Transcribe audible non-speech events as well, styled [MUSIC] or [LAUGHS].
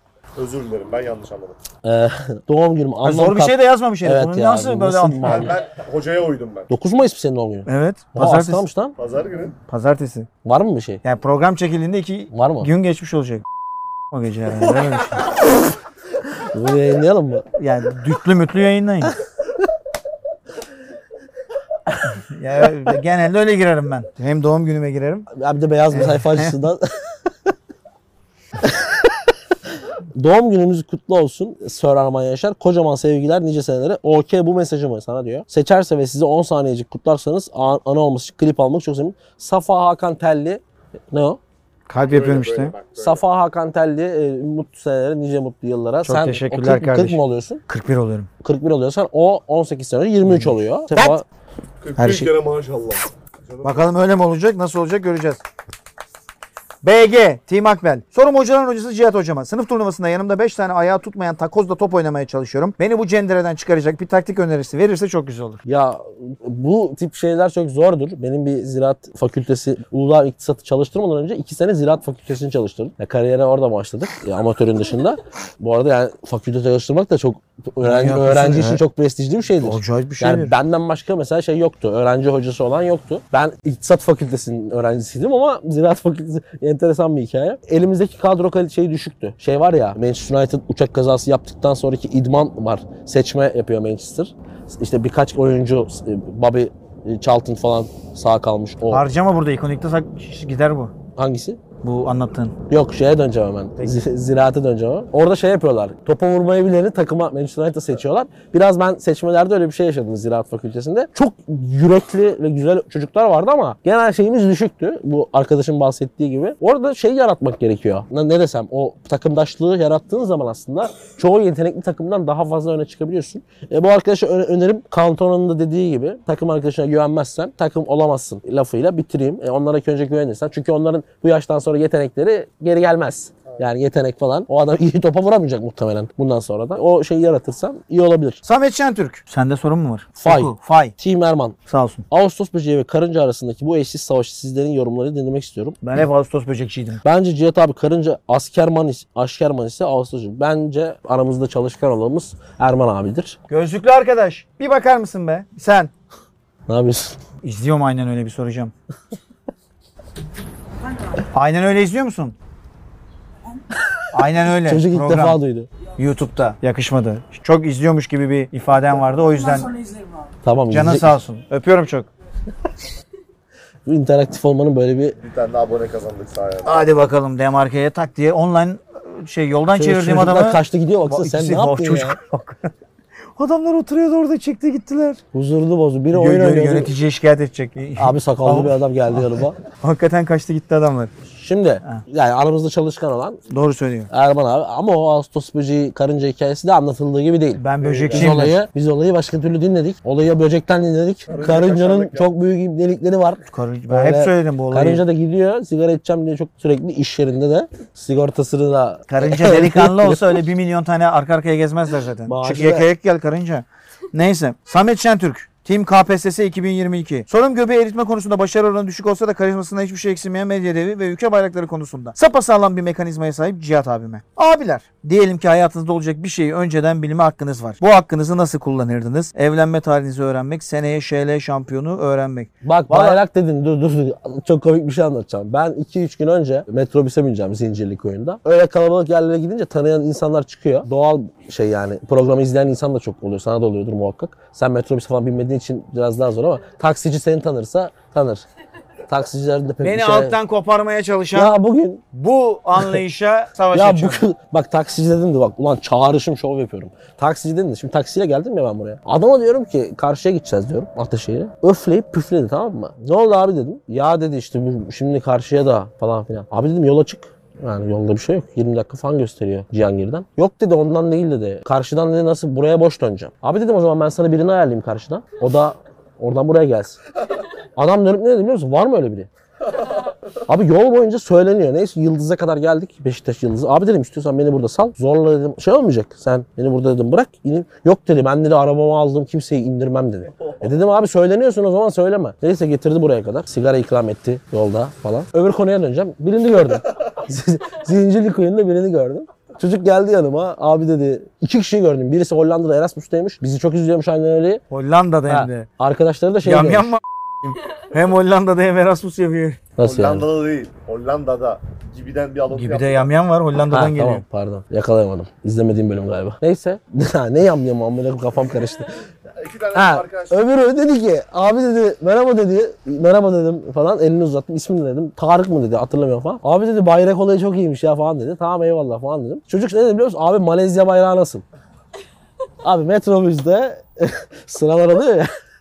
Özür dilerim ben yanlış anladım. Ee, [LAUGHS] doğum günüm. Anlam Zor bir kat- şey de yazmamış herif. Evet Bunu ya, nasıl böyle nasıl anlıyor? mal? Ben, ben hocaya uydum ben. 9 Mayıs mı senin doğum günün? Evet. Aa, Pazartesi. aslanmış lan. Pazar günü. Pazartesi. Var mı bir şey? Yani program çekildiğinde iki Var mı? gün geçmiş olacak. O gece yani. Öyle [LAUGHS] bir şey. Bunu yayınlayalım mı? Yani dütlü mütlü [LAUGHS] yayınlayın. ya genelde öyle girerim ben. Hem doğum günüme girerim. Abi de beyaz bir [LAUGHS] sayfa açısından. Doğum günümüz kutlu olsun Sir Arman Yaşar. Kocaman sevgiler nice senelere. Okey bu mesajımı sana diyor. Seçerse ve size 10 saniyecik kutlarsanız an- ana olması için klip almak çok sevinirim. Safa Hakan Telli. Ne o? Kalp yapıyorum Böyle, işte. böyle bak, böyle. Safa Hakan Telli e, mutlu senelere nice mutlu yıllara. Çok Sen teşekkürler o 40, kardeşim. mı oluyorsun? 41 oluyorum. 41 oluyorsan o 18 sene önce 23 oluyor. Sefa, 41 Her şey- kere maşallah. Canım. Bakalım öyle mi olacak, nasıl olacak göreceğiz. BG, Team Akbel. Sorum hocaların hocası Cihat hocama. Sınıf turnuvasında yanımda 5 tane ayağı tutmayan takozla top oynamaya çalışıyorum. Beni bu cendereden çıkaracak bir taktik önerisi verirse çok güzel olur. Ya bu tip şeyler çok zordur. Benim bir ziraat fakültesi, Uludağ İktisatı çalıştırmadan önce iki sene ziraat fakültesini çalıştırdım. Ya kariyere orada başladık ya amatörün dışında. Bu arada yani fakülte çalıştırmak da çok öğrenci, Haklısın, öğrenci için evet. çok prestijli bir şeydir. Acayip bir şey Yani benden başka mesela şey yoktu. Öğrenci hocası olan yoktu. Ben iktisat fakültesinin öğrencisiydim ama ziraat fakültesi [LAUGHS] enteresan bir hikaye. Elimizdeki kadro kalitesi şey düşüktü. Şey var ya Manchester United uçak kazası yaptıktan sonraki idman var. Seçme yapıyor Manchester. İşte birkaç oyuncu e, Bobby e, Charlton falan sağ kalmış. O Harcama burada ikonikte sak- gider bu. hangisi? Bu anlattığın. Yok şeye döneceğim hemen. Z- Ziraate döneceğim hemen. Orada şey yapıyorlar. Topa vurmayı bileni takıma Manchester United'a seçiyorlar. Biraz ben seçmelerde öyle bir şey yaşadım Ziraat Fakültesinde. Çok yürekli ve güzel çocuklar vardı ama genel şeyimiz düşüktü. Bu arkadaşın bahsettiği gibi. Orada şey yaratmak gerekiyor. Ne, ne desem o takımdaşlığı yarattığın zaman aslında çoğu yetenekli takımdan daha fazla öne çıkabiliyorsun. E, bu arkadaşa ö- önerim Kantona'nın da dediği gibi takım arkadaşına güvenmezsen takım olamazsın lafıyla bitireyim. E, onlara önce güvenirsen çünkü onların bu yaştan sonra sonra yetenekleri geri gelmez. Yani yetenek falan. O adam iyi topa vuramayacak muhtemelen bundan sonra da. O şeyi yaratırsam iyi olabilir. Samet Şentürk. Sende sorun mu var? Fay. Oku. Fay. Team Erman. Sağ olsun. Ağustos böceği ve karınca arasındaki bu eşsiz savaşı sizlerin yorumlarını dinlemek istiyorum. Ben hep Ağustos böcekçiydim. Bence Cihat abi karınca askerman, is- aşkerman ise Ağustos'cu. Bence aramızda çalışkan olanımız Erman abidir. Gözlüklü arkadaş. Bir bakar mısın be? Sen. Ne yapıyorsun? İzliyorum aynen öyle bir soracağım. aynen öyle izliyor musun? Aynen öyle. Çocuk ilk Program. defa duydu. YouTube'da yakışmadı. Çok izliyormuş gibi bir ifaden vardı. O yüzden Tamam canın izleyecek- sağ olsun. Öpüyorum çok. Bu interaktif olmanın böyle bir Bir tane daha abone kazandık sayende. Hadi bakalım demarkeye tak diye online şey yoldan çevirdiğim Çocuklar adamı. kaçtı gidiyor baksana sen İkisi- ne Of, yaptın ya? çocuk- bak. [LAUGHS] Adamlar oturuyordu orada çekti gittiler. Huzurlu bozdu. Biri Yö- oyun yö- oynuyor. yöneticiye şikayet edecek. Abi sakallı Tamam. bir adam geldi yanıma. [LAUGHS] Hakikaten kaçtı gitti adamlar. Şimdi yani aramızda çalışkan olan Doğru söylüyor. Erman abi ama o Ağustos böceği karınca hikayesi de anlatıldığı gibi değil. Ben Biz böcekçiyim. olayı, biz olayı başka türlü dinledik. Olayı böcekten dinledik. Karıncanın kaçırdık ya. çok büyük delikleri var. Karınca- ben Böyle hep söyledim bu olayı. Karınca Karınca, da gidiyor sigara içeceğim diye çok sürekli iş yerinde de sigortasını da [LAUGHS] delikanlı olsa öyle bir milyon tane arka arkaya gezmezler zaten. Maaşı Çık da- yakayak gel karınca. Neyse. Samet Şentürk. Team KPSS 2022. Sorun göbeği eritme konusunda başarı oranı düşük olsa da karizmasında hiçbir şey eksilmeyen medya devi ve ülke bayrakları konusunda. Sapasağlam bir mekanizmaya sahip Cihat abime. Abiler, diyelim ki hayatınızda olacak bir şeyi önceden bilme hakkınız var. Bu hakkınızı nasıl kullanırdınız? Evlenme tarihinizi öğrenmek, seneye ŞL şampiyonu öğrenmek. Bak Vallahi- bayrak dedin dur dur dur. Çok komik bir şey anlatacağım. Ben 2-3 gün önce metrobüse bineceğim Zincirli Koyun'da. Öyle kalabalık yerlere gidince tanıyan insanlar çıkıyor. Doğal şey yani programı izleyen insan da çok oluyor. Sana da oluyordur muhakkak. Sen metrobüse falan binmediğin için biraz daha zor ama taksici seni tanırsa tanır. Taksicilerin de pek bir Beni şey... alttan koparmaya çalışan Ya bugün bu [LAUGHS] anlayışa savaş ya açıyorum. bugün bak taksici dedim de bak ulan çağrışım şov yapıyorum. Taksici dedim de şimdi taksiyle geldim ya ben buraya. Adama diyorum ki karşıya gideceğiz diyorum Ataşehir'e. Öfleyip püfledi tamam mı? Ne oldu abi dedim. Ya dedi işte bu şimdi karşıya da falan filan. Abi dedim yola çık. Yani yolda bir şey yok. 20 dakika falan gösteriyor Cihangir'den. Yok dedi ondan değil dedi. Karşıdan dedi nasıl buraya boş döneceğim. Abi dedim o zaman ben sana birini ayarlayayım karşıdan. O da oradan buraya gelsin. Adam dönüp ne dedi biliyor musun? Var mı öyle biri? Abi yol boyunca söyleniyor. Neyse Yıldız'a kadar geldik. Beşiktaş Yıldızı. Abi dedim istiyorsan beni burada sal. Zorla dedim şey olmayacak. Sen beni burada dedim bırak. İnin. Yok dedi ben dedi arabamı aldım kimseyi indirmem dedi. E dedim abi söyleniyorsun o zaman söyleme. Neyse getirdi buraya kadar. Sigara ikram etti yolda falan. Öbür konuya döneceğim. Birini gördüm. [LAUGHS] Z- Zincirli kuyunda birini gördüm. Çocuk geldi yanıma. Abi dedi iki kişi gördüm. Birisi Hollanda'da Erasmus'taymış. Bizi çok izliyormuş aynen öyle. Hollanda'da Ha, hem de. Arkadaşları da şey Yam diyormuş. yam mı a**ayım? hem Hollanda'da hem Erasmus yapıyor. Nasıl yani? Hollanda'da değil. Hollanda'da gibiden bir alıntı Gibi de yaptılar. yam yam var Hollanda'dan Ha, geliyor. Tamam pardon yakalayamadım. İzlemediğim bölüm galiba. Neyse. [LAUGHS] Ha, ne yam yam amına koyayım, kafam karıştı. İki tane Ha, arkadaş. öbürü dedi ki abi dedi merhaba dedi merhaba dedim falan elini uzattım ismini dedim Tarık mı dedi hatırlamıyorum falan. Abi dedi bayrak olayı çok iyiymiş ya falan dedi tamam eyvallah falan dedim. Çocuk ne dedi biliyor musun abi Malezya bayrağı nasıl? [LAUGHS] abi metrobüste [LAUGHS] sıralar oluyor ya. [LAUGHS]